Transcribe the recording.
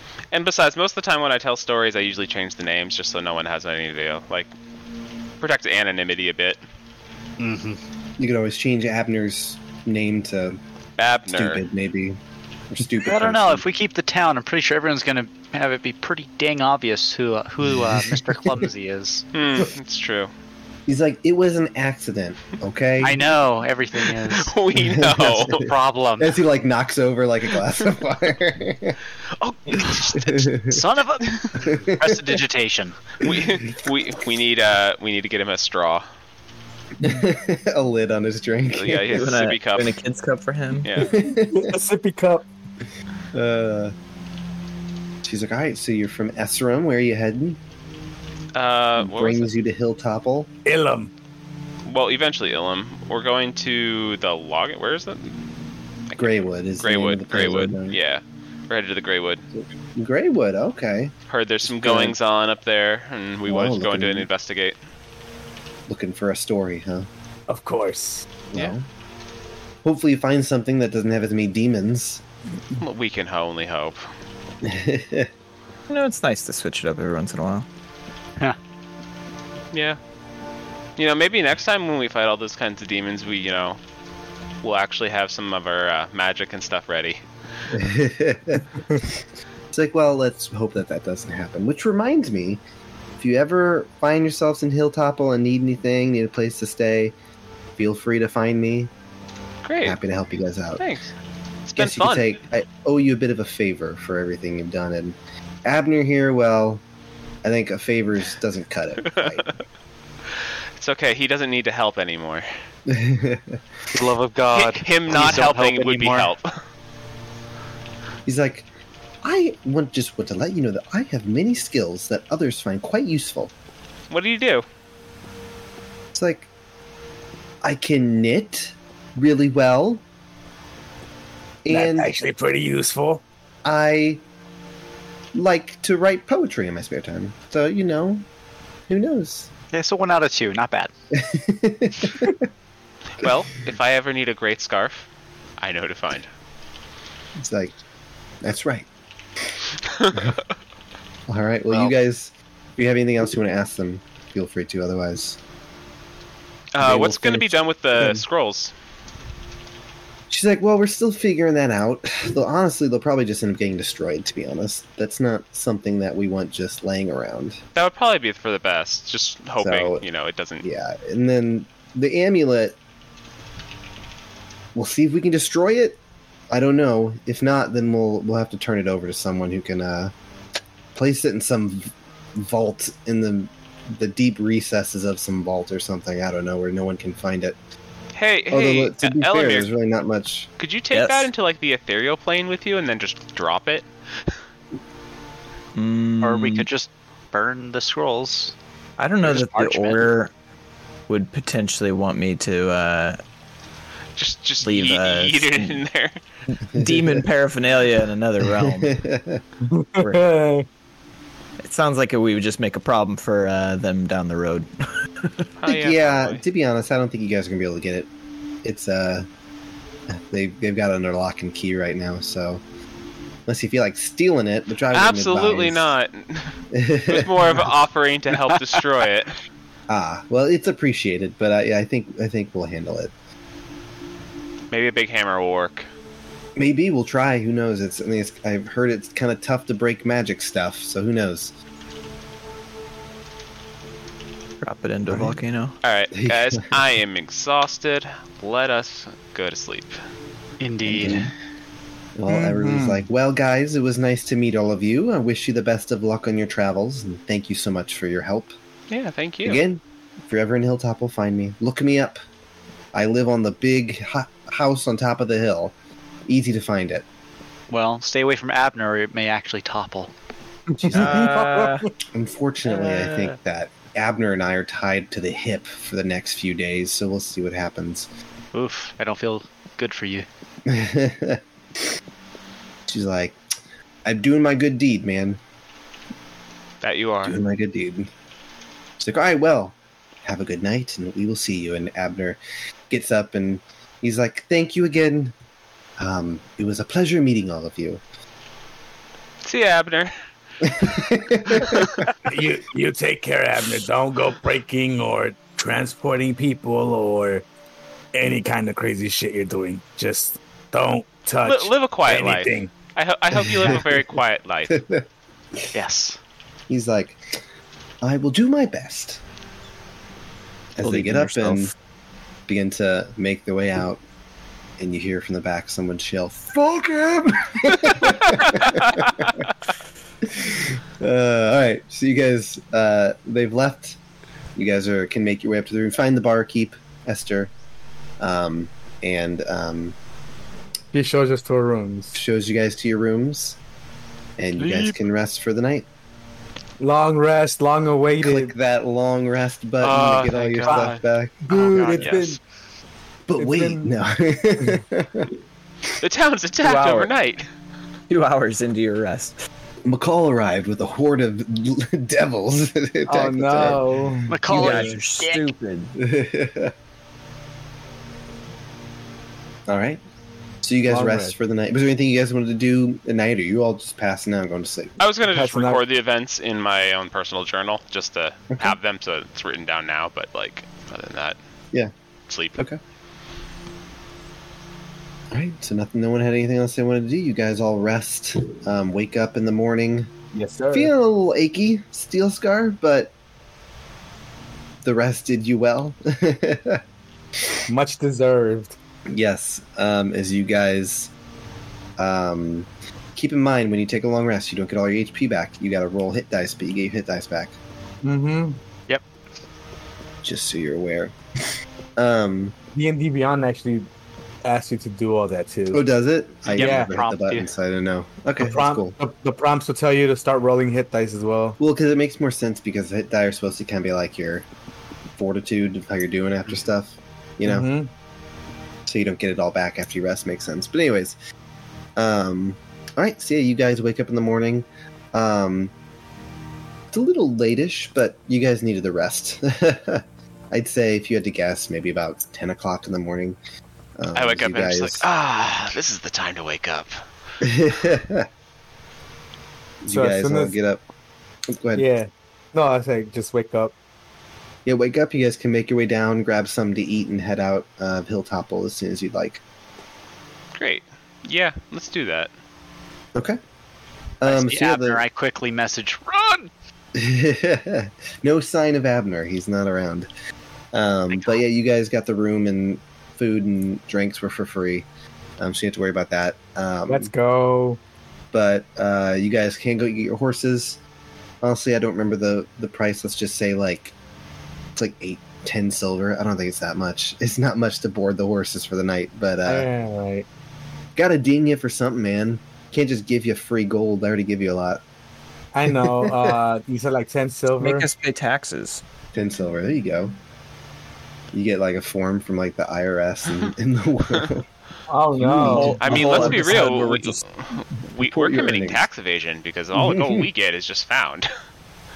And besides, most of the time when I tell stories, I usually change the names just so no one has any idea. Like, protect anonymity a bit. Mm-hmm. You could always change Abner's name to Babner. stupid, maybe. Or stupid. I don't know. person. If we keep the town, I'm pretty sure everyone's gonna have it be pretty dang obvious who uh, who uh, Mr. Clumsy is. Hmm, it's true. He's like, it was an accident, okay? I know everything is Oh. We know. the problem. As he like knocks over like a glass of water. oh, Son of a prestidigitation. we, we we need uh we need to get him a straw. a lid on his drink. Oh, Yeah, he has a Doing a, sippy cup. doing a kid's cup for him. Yeah. a sippy cup. Uh, she's like, all right, so you're from Esserum. Where are you heading? Uh, what was Brings you to Hilltopple. Ilum. it? well, eventually, Ilum. We're going to the log. Where is that? Greywood is the name Graywood. of the place right now. Graywood. Yeah, we're headed to the Graywood. Greywood, okay. Heard there's some Good. goings on up there, and we Wow, wanted to go looking- into and investigate. Looking for a story, huh? Of course. Yeah. Well, Hopefully, you find something that doesn't have as many demons. Well, We can ho- only hope. You know, it's nice to switch it up every once in a while. Yeah. You know, maybe next time when we fight all those kinds of demons, we you know, we'll actually have some of our uh, magic and stuff ready. it's like, well, let's hope that that doesn't happen. Which reminds me, if you ever find yourselves in Hilltopple and need anything, need a place to stay, feel free to find me. Great. Happy to help you guys out. Thanks. It's been guess you could fun. take. I owe you a bit of a favor for everything you've done, and Abner here. Well, I think a favor is- doesn't cut it. It's okay. He doesn't need to help anymore. right? For the love of God. Hi- him not please don't help helping would be anymore. help. He's like, I want just want to let you know that I have many skills that others find quite useful. What do you do? It's like, I can knit really well, and That's actually pretty useful. I like to write poetry in my spare time. So you know, who knows? Yeah, so one out of two, not bad. Well, if I ever need a great scarf, I know to find. It's like, that's right. All right. Well, Well- you guys, if you have anything else you want to ask them, feel free to. Otherwise, Uh, will what's going to be finish done with the soon. scrolls? she's like, "Well, we're still figuring that out. Though honestly, they'll probably just end up getting destroyed. To be honest, that's not something that we want just laying around. That would probably be for the best. Just hoping, So- you know, it doesn't. Yeah. And then the amulet. We'll see if we can destroy it. I don't know. If not, then we'll we'll have to turn it over to someone who can uh, place it in some v- vault in the the deep recesses of some vault or something. I don't know where no one can find it. Hey, Although hey, look, to uh, be fair, Elamir, there's really not much. could you take Yes. that into like the ethereal plane with you and then just drop it? Or we Mm, could just burn the scrolls. I don't know just that the parchment. order would potentially want me to uh, Just, just Leave eat, a- eat it in there. demon paraphernalia in another realm. It sounds like we would just make a problem for uh, them down the road. Oh, yeah, probably. to be honest, I don't think you guys are gonna be able to get it. It's uh, they they've got it under lock and key right now. So unless you feel like stealing it, which I wouldn't Absolutely advise. not. It was more of offering to help destroy it. ah, well, it's appreciated, but I I think I think we'll handle it. Maybe a big hammer will work. Maybe we'll try. Who knows? It's, I mean, it's I've heard it's kind of tough to break magic stuff, so who knows? Drop it into a Right. volcano. All right, guys, I am exhausted. Let us go to sleep. Indeed. Well, Mm-hmm. everyone's Mhm. like, well, guys, it was nice to meet all of you. I wish you the best of luck on your travels, and thank you so much for your help. Yeah, thank you. Again, if you're ever in Hilltop, will find me. Look me up. I live on the big hu- house on top of the hill. Easy to find it. Well, stay away from Abner, or it may actually topple. She's like, Uh, Unfortunately, I Uh. Ah. think that Abner and I are tied to the hip for the next few days, so we'll see what happens. Oof, I don't feel good for you. She's like, I'm doing my good deed, man. That you are. Doing my good deed. She's like, all right, well, have a good night, and we will see you. And Abner gets up and He's like, "Thank you again. Um, it was a pleasure meeting all of you." See ya, Abner. you you take care, Abner. Don't go breaking or transporting people or any kind of crazy shit you're doing. Just don't touch Li- live a quiet anything. life. I, ho- I hope you live a very quiet life. Yes. He's like, "I will do my best." As they Believe get up in and yourself. begin to make their way out, and you hear from the back someone shell, "Fuck him!" uh, all right, so you guys, uh, they've left. You guys are can make your way up to the room, find the barkeep, Esther, um, and um, He shows us to our rooms. shows you guys to your rooms, and you guys can rest for the night. Long rest, long awaited. Click that long rest button Oh, to get all thank your God. stuff back. Dude, Oh, God, it's yes. But It's wait, been- no. The town's attacked Wow. overnight. Two hours into your rest. McCall arrived with a horde of devils. that been. Oh attacked the no. you Macaulay, guys you are dick. stupid. all right. So you guys Long rest rest. for the night. Was there anything you guys wanted to do at night, or you all just passing out and going to sleep? I was gonna That's just not- record the events in my own personal journal, just to have them, so it's written down now. But like, other than that, Yeah. sleep. Okay. All right. So nothing. No one had anything else they wanted to do. You guys all rest. Um, wake up in the morning. Yes, sir. Feeling a little achy, steel scar, but the rest did you well. Much deserved. Yes, um, as you guys um, keep in mind, when you take a long rest, you don't get all your HP back. You got to roll hit dice, but you get your hit dice back, Mm-hmm. just so you're aware. Um, D and D Beyond actually asked you to do all that too. oh, does it? I Yeah, never hit the prompt button, you. so I don't know. Okay, the, that's prompt, cool. the, the prompts will tell you to start rolling hit dice as well. Well, because it makes more sense because hit die are supposed to kind of be like your fortitude of how you're doing after stuff, you know. Mhm. so you don't get it all back after you rest makes sense but anyways um all right so yeah you guys wake up in the morning um it's a little latish but you guys needed the rest i'd say if you had to guess maybe about 10 o'clock in the morning um, I wake you up and I'm just like, ah, this is the time to wake up. you So as guys soon all as- get up go ahead yeah. Yeah. No, I say just wake up. wake up you guys can make your way down grab something to eat and head out of hilltopple as soon as you'd like Great. Yeah, let's do that. okay Um, I, see so yeah, the- Abner, I quickly message, run! no sign of Abner. He's not around. Um, Thank but God. yeah, you guys got the room and food and drinks were for free. Um, so you have to worry about that. Um, Let's go. but uh, you guys can go get your horses. Honestly, I don't remember the, the price. Let's just say like it's like eight, ten silver. I don't think it's that much. It's not much to board the horses for the night, but uh, Yeah, right. gotta ding you for something, man. Can't just give you free gold. I already give you a lot. I know. Uh, you said like ten silver. Make us pay taxes. Ten silver. There you go. You get like a form from like the IRS and, in the world. oh no! I The mean, whole let's be episode real. where We, we're just- we, we're Report your committing earnings. tax evasion because all the gold we get is just found.